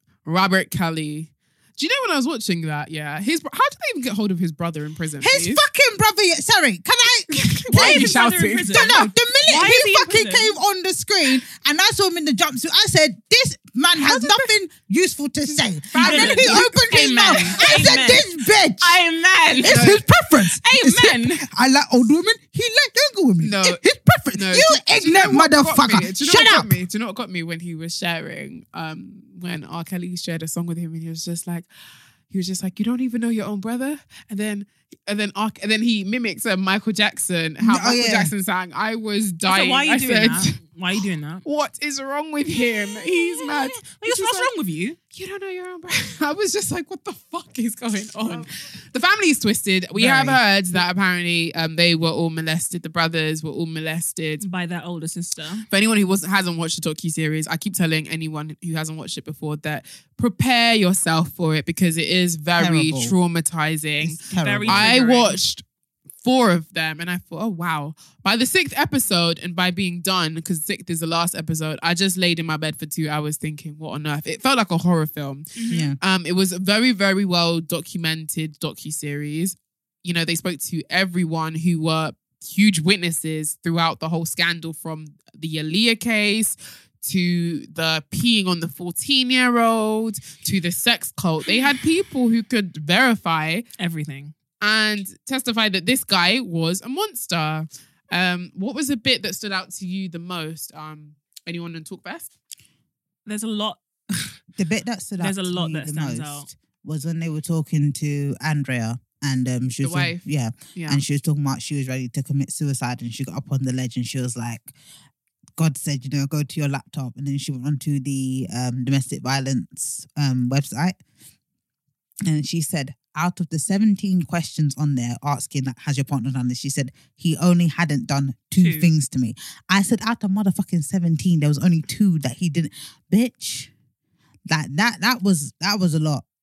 Robert Kelly. Do you know when I was watching that? Yeah, his bro- how did they even get hold of his brother in prison? His please? fucking brother. yeah, Sorry, can I? Why are you Please. his brother in shouting? prison? No, no. The minute Why is he he in fucking prison? came on the screen and I saw him in the jumpsuit, I said, "This man has nothing useful to say." And then he didn't. opened his Amen. mouth. I said, Amen. "This bitch." I man. It's his preference. It's his- Amen. I like old women. He like younger women. No. It's his preference. No, you do- do you ignorant know what got motherfucker. me? Do you know Shut what up. Got me? Do you know what got me when he was sharing? Um, when R. Kelly shared a song with him, and he was just like, he was just like, you don't even know your own brother, and then. and then arc, and then he mimics a Michael Jackson, how Oh, Michael yeah. Jackson sang. I was I dying. said, why are I you doing said, that? Why are you doing that? What is wrong with him? He's mad. It's What's, just what's like- wrong with you? you don't know your own brand. I was just like, what the fuck is going on? The family's twisted. We have Very. heard that apparently um, they were all molested. The brothers were all molested. By that older sister. For anyone who wasn't hasn't watched the docu series, I keep telling anyone who hasn't watched it before that prepare yourself for it because it is very Terrible. traumatizing. It's terrible. Very- I triggering. watched four of them and I thought, oh wow. By the sixth episode and by being done, because sixth is the last episode, I just laid in my bed for two hours thinking, what on earth? It felt like a horror film. yeah. Um, it was a very, very well documented docu series. You know, they spoke to everyone who were huge witnesses throughout the whole scandal, from the Aaliyah case to the peeing on the fourteen-year-old to the sex cult. They had people who could verify Everything. and testify that this guy was a monster. Um, what was the bit that stood out to you the most? Um, anyone on Talk Best? There's a lot. The bit that stood There's out a to lot me that the stands most out. was when they were talking to Andrea and um she The was talk- wife. yeah, Yeah. and she was talking about she was ready to commit suicide and she got up on the ledge and she was like God said, you know, go to your laptop and then she went onto the um domestic violence um website and she said out of the 17 questions on there asking like has your partner done this she said he only hadn't done two, Two. things to me i said out of motherfucking 17 there was only two that he didn't bitch that that that was that was a lot